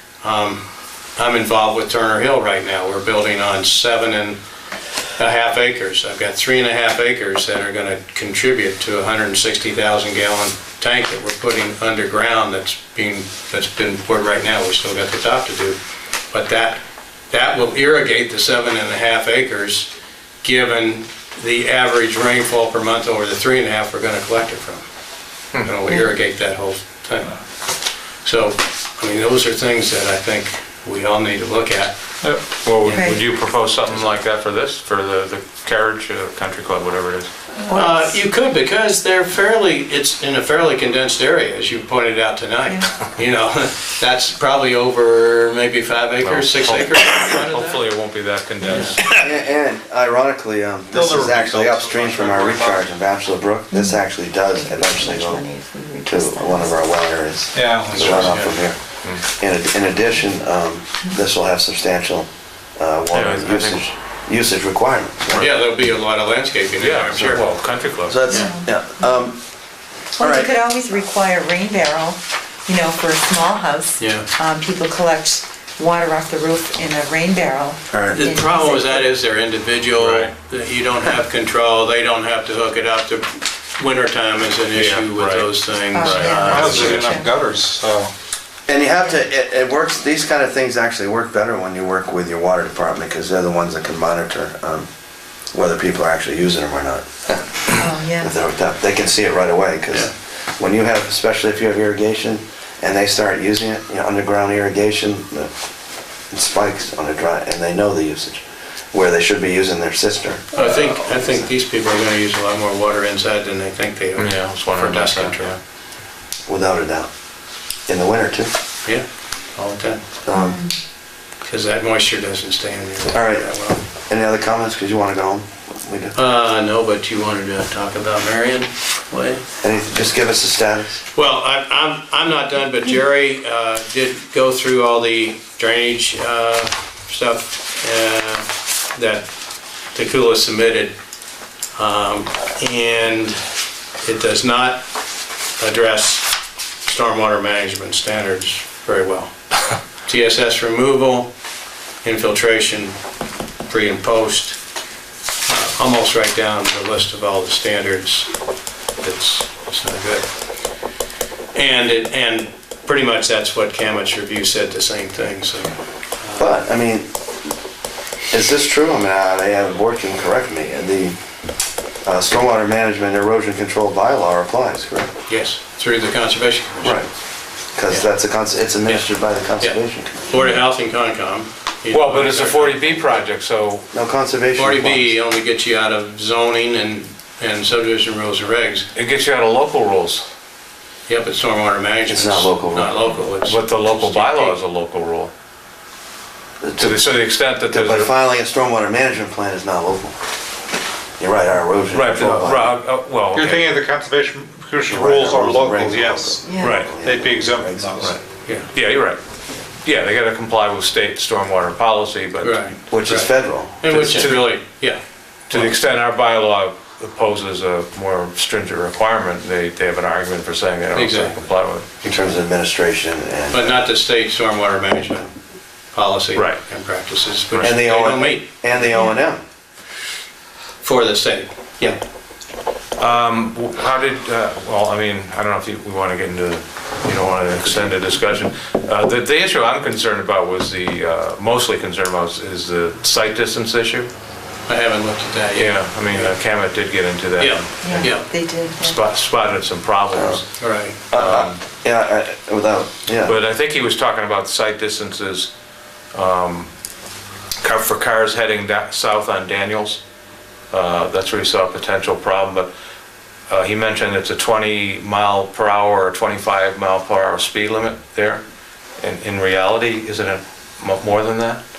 Um, I'm involved with Turner Hill right now. We're building on seven and a half acres. I've got three and a half acres that are going to contribute to a 160,000 gallon tank that we're putting underground that's being, that's been poured right now. We still got the top to do. But that, that will irrigate the seven and a half acres, given the average rainfall per month over the three and a half we're going to collect it from. And it'll irrigate that whole thing. So, I mean, those are things that I think we all need to look at. Yeah, Uh, Well, would- Right. would you propose something like that for this, for the the carriage, uh, country club, whatever it is? Uh, You could, because they're fairly, it's in a fairly condensed area, as you pointed out tonight. You know, that's probably over maybe five acres, six Well, acres. something like that. Hopefully it won't be that condensed. And and ironically, um, this They'll is never actually rebuild upstream so from much, our right? recharge in Bachelor Brook. This actually does eventually go to one of our well areas. Yeah. It's run off from Mm. here. In, in addition, um, this will have substantial, uh, Yeah, water I think- usage, usage requirements. Yeah, there'll be a lot of landscaping there, Yeah, I'm sure. sure, well, country club. So that's, yeah, um, all Well, you right. could always require rain barrel, you know, for a small house. Yeah. Um, people collect water off the roof in a rain barrel. All right. The problem with that is they're individual, Right. that you don't have control, they don't have to hook it up. The Wintertime is an issue with right. those things. Oh, yeah. Uh, I don't That's see true. enough gutters, so. And you have to, it, it works, these kind of things actually work better when you work with your water department, because they're the ones that can monitor, um, whether people are actually using them or not. Oh, yeah. If they're hooked up, they can see it right away, because when you have, especially if you have irrigation, and they start using it, you know, underground irrigation, the- it spikes on a dry, and they know the usage, where they should be using their cistern. I think, I think these people are gonna use a lot more water inside than they think they are. Yeah, I was wondering For dust about that, control. Without a doubt. In the winter too. Yeah, all the time, Um, because that moisture doesn't stay in there. All right. that well. Any other comments? Because you want to go home. We do. Uh, no, but you wanted to talk about Marion Way? Any, just give us the status. Well, I- I'm, I'm not done, but Jerry uh, did go through all the drainage uh, stuff uh, that Takula submitted. Um, And it does not address stormwater management standards very well. TSS removal, infiltration, pre and post, uh, almost right down the list of all the standards. It's, it's not good. And, it- and pretty much that's what Camet's review said, the same thing, so. But I mean, is this true? I mean, I, I have the board can correct me. The uh, stormwater management erosion control bylaw applies, correct? Yes, through the Conservation Commission. Because Yeah. that's a cons. It's administered by the conservation. Commission. Board of Health and Concom. Well, but it's a 40B project, so No conservation. Forty B applies. only gets you out of zoning and, and subdivision rules and regs. it gets you out of local rules, Yeah, but stormwater management. It's not local, right? Not local. it's- but the local it's DP. bylaw is a local rule. To the, It's- so the extent that there's, But a- filing a stormwater management plan is not local. You're right. Our erosion right, control bylaw. right, uh, well, You're okay. thinking of the conservation commission Right, rules are rules and regs local, are yes. Yeah. right, They'd be exempt from Right. those. Yeah, yeah, you're right. Yeah, they gotta comply with state stormwater policy, but right. Which is right. federal. And which is to- really, yeah, to the extent our bylaw opposes a more stringent requirement, they, they have an argument for saying they don't have to Exactly. comply with in terms of administration and. but not the state stormwater management policy. Right. And practices, which and they the O don't and meet And the O and M. for the state. Yeah. it. How did, uh, well, I mean, I don't know if you, we want to get into, you don't want to extend the discussion. Uh, The, the issue I'm concerned about was the, uh, mostly concerned about is- is the site distance issue. I haven't looked at that yet. Yeah, I mean, uh, Camet did get into that. Yeah, yeah, They did. yeah. Spot- Spotted some problems. all right. Yeah, I- without, yeah. But I think he was talking about site distances um, car- for cars heading da- south on Daniels. Uh, That's where he saw a potential problem, but uh, he mentioned it's a 20 mile per hour or 25 mile per hour speed limit there. And in reality, isn't it mo- more than that?